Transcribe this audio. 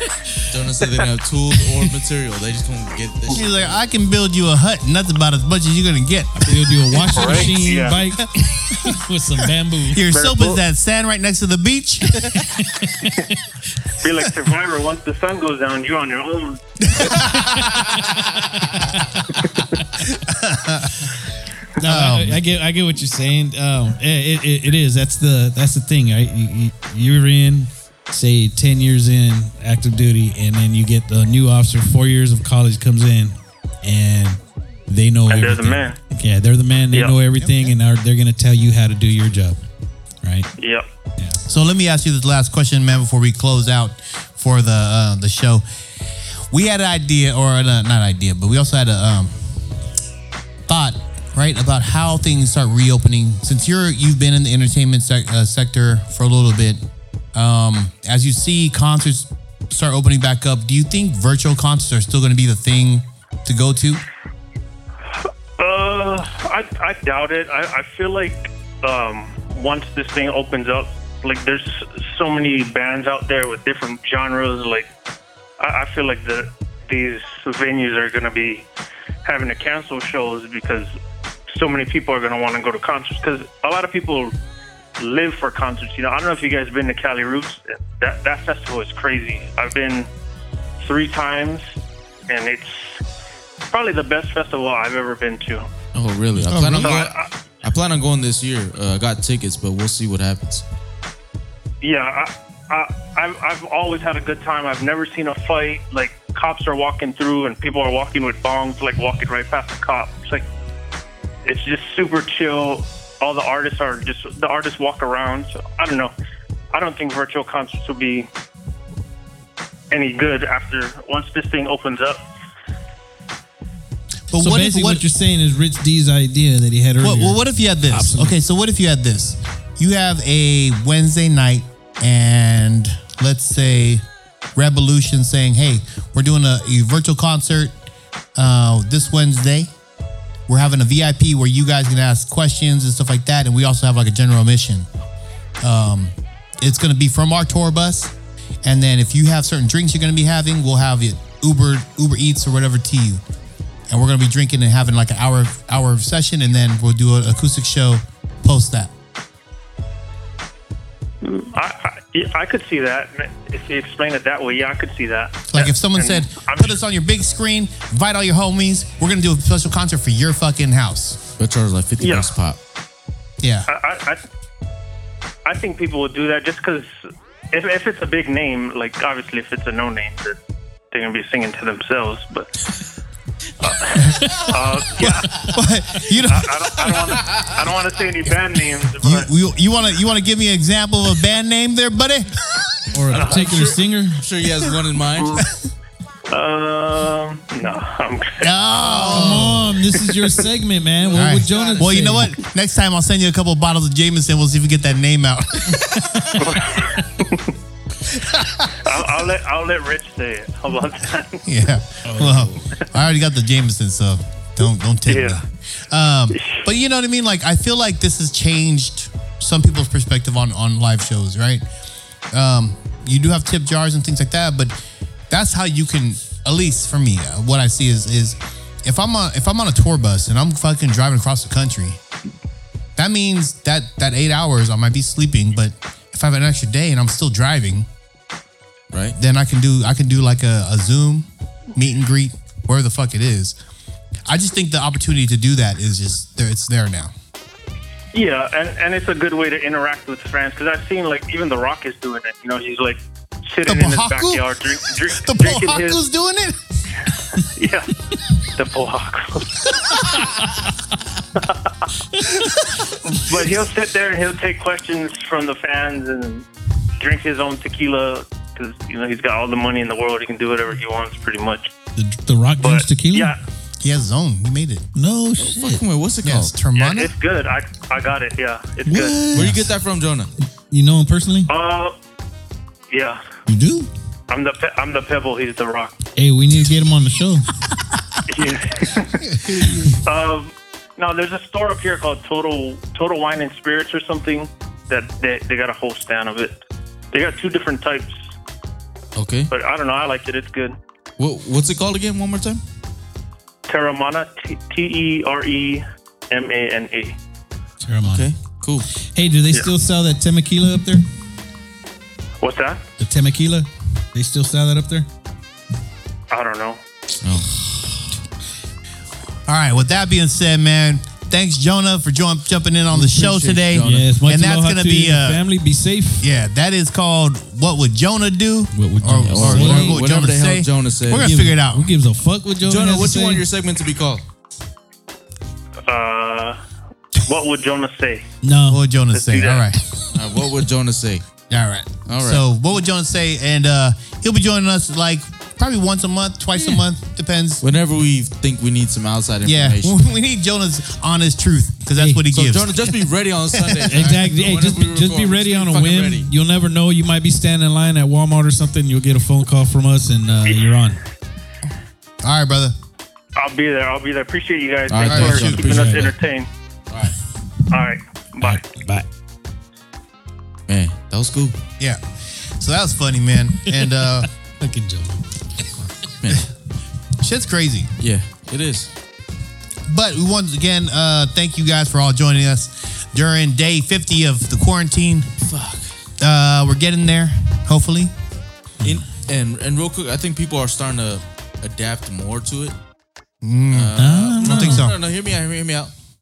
Jonas said they didn't have tools or material. They just want to get this He's like, I can build you a hut, and that's about as much as you're gonna get. They'll do a washing Right, machine yeah. bike with some bamboo. Your Better soap book. is that sand right next to the beach. Be like Survivor. Once the sun goes down, you're on your own. No, I, Um, I get I get what you're saying. Um, it, it, it is. That's the that's the thing, right? You, you, you're in, say, ten years in active duty, and then you get the new officer. Four years of college comes in, and they know. And they're the everything. man. Yeah, they're the man. They Yep. know everything, and are, they're gonna tell you how to do your job, right? Yep. So let me ask you this last question, man, before we close out for the uh, the show. We had an idea, or an, uh, not idea, but we also had a um, thought, right, about how things start reopening. Since you're you've been in the entertainment sec- uh, sector for a little bit, um, as you see concerts start opening back up, do you think virtual concerts are still going to be the thing to go to? Uh, I, I doubt it. I, I feel like um, once this thing opens up, like there's so many bands out there with different genres. Like I, I feel like the these venues are gonna be having to cancel shows because so many people are gonna want to go to concerts. Because a lot of people live for concerts. You know, I don't know if you guys been to Cali Roots. That that festival is crazy. I've been three times, and it's probably the best festival I've ever been to. Oh really? I plan on really? going, I plan on going this year. Uh, I got tickets, but we'll see what happens. Yeah, I, I, I've, I've always had a good time. I've never seen a fight. Like, cops are walking through and people are walking with bongs, like, walking right past the cop. It's like, it's just super chill. All the artists are just, the artists walk around. So, I don't know. I don't think virtual concerts will be any good after, once this thing opens up. But so basically, what, you're saying is Rich D's idea that he had earlier. Well, well, what if you had this? Absolute. Okay, so what if you had this? You have a Wednesday night, and let's say Revolution saying, "Hey, we're doing a, a virtual concert uh, this Wednesday. We're having a VIP where you guys can ask questions and stuff like that, and we also have like a general mission. Um, it's going to be from our tour bus, and then if you have certain drinks you're going to be having, we'll have it Uber Uber Eats or whatever to you." and we're gonna be drinking and having like an hour hour of session, and then we'll do an acoustic show post that. I, I, yeah, I could see that. If you explain it that way, yeah, I could see that. Like if someone And said, I'm "Put us on your big screen, invite all your homies, we're gonna do a special concert for your fucking house." But charge like fifty Yeah. bucks pop. Yeah, I, I, I think people would do that just because if, if it's a big name, like obviously if it's a no name, that they're gonna be singing to themselves. But uh, uh, yeah, but you know, I don't, I don't want to, I don't want to say any band names. But you, you you wanna you wanna give me an example of a band name there, buddy? or a particular singer? I'm sure he has one in mind. um, no, I'm good. Oh. Mom, this is your segment, man. What All right. would Jonah? well, you say? know what? Next time I'll send you a couple bottles of Jameson. We'll see if we get that name out. I'll, I'll let I'll let Rich say it. How about that? Yeah. Well, I already got the Jameson, so don't don't take Yeah. me. Um, but you know what I mean? Like I feel like this has changed some people's perspective on on live shows, right? Um, you do have tip jars and things like that, but that's how you can at least for me uh, what i see is is if i'm on if i'm on a tour bus and i'm fucking driving across the country that means that that eight hours i might be sleeping but if i have an extra day and i'm still driving right? then I can do I can do like a, a Zoom meet and greet wherever the fuck it is. I just think the opportunity to do that is just there. It's there now. Yeah, and, and it's a good way to interact with friends because I've seen like even The Rock is doing it. You know, he's like sitting The in his Bahaku? backyard drink, drink, The drinking Pohaku's his doing it. yeah, the Pohaku. but he'll sit there and he'll take questions from the fans and drink his own tequila because you know he's got all the money in the world. He can do whatever he wants, pretty much. The, the Rock But drinks tequila. yeah, He has his own. He made it. No shit. Fucking wait, what's it Yes, called? yeah, Termana. it's good. I I got it. Yeah, it's good. Where do you get that from, Jonah? You know him personally? Uh, yeah, You do? I'm the pe- I'm the pebble. He's the rock. Hey, we need to get him on the show. um, no, there's a store up here called Total Total Wine and Spirits or something that they, they got a whole stand of it. They got two different types, Okay. but I don't know. I liked it. It's good. What, what's it called again? One more time. Terramana, T- T E R E M A N A. Terramana. Okay. Cool. Hey, do they still sell that tequila up there? What's that? The tequila? They still sell that up there? I don't know. All right. With that being said, man, thanks Jonah for jo- jumping in on the show appreciate today. Jonah. Yes, much and that's aloha gonna to be you and your uh, family. Be safe. yeah. That is called what would Jonah do? What would Or- Jonah or, say? whatever, would Whatever Jonah the hell say. Jonah said. We're gonna Give- figure it out. Who gives a fuck what Jonah? Jonah, has what to you want say? your segment to be called? Uh, what would Jonah say? What No. would Jonah say? do that. All right. Uh, what would Jonah say? All right. All right. So what would Jonah say? And uh, he'll be joining us like probably once a month, twice a month, depends. Whenever we think we need some outside Yeah, information. we need Jonah's honest truth because that's Hey, what he So gives. Jonah, just be ready on Sunday. alright? Exactly. Hey, Whenever just we be, just be record, ready on a fucking whim. ready. You'll never know. You might be standing in line at Walmart or something. You'll get a phone call from us, and uh, you're on. All right, brother. I'll be there. I'll be there. Appreciate you guys. All right, Thanks thanks, for Jonah. keeping us Appreciate it. entertained. All right. All right. Bye. Bye. Man, that was cool. Yeah. So that was funny, man. And uh, Fucking Jonah. Man, shit's crazy. yeah, it is. But we once again, uh, thank you guys for all joining us during day 50 of the quarantine. Fuck. Uh, we're getting there, hopefully. Hmm. In, and and real quick, I think people are starting to adapt more to it. I don't think so. No, no, hear me out. Hear me out.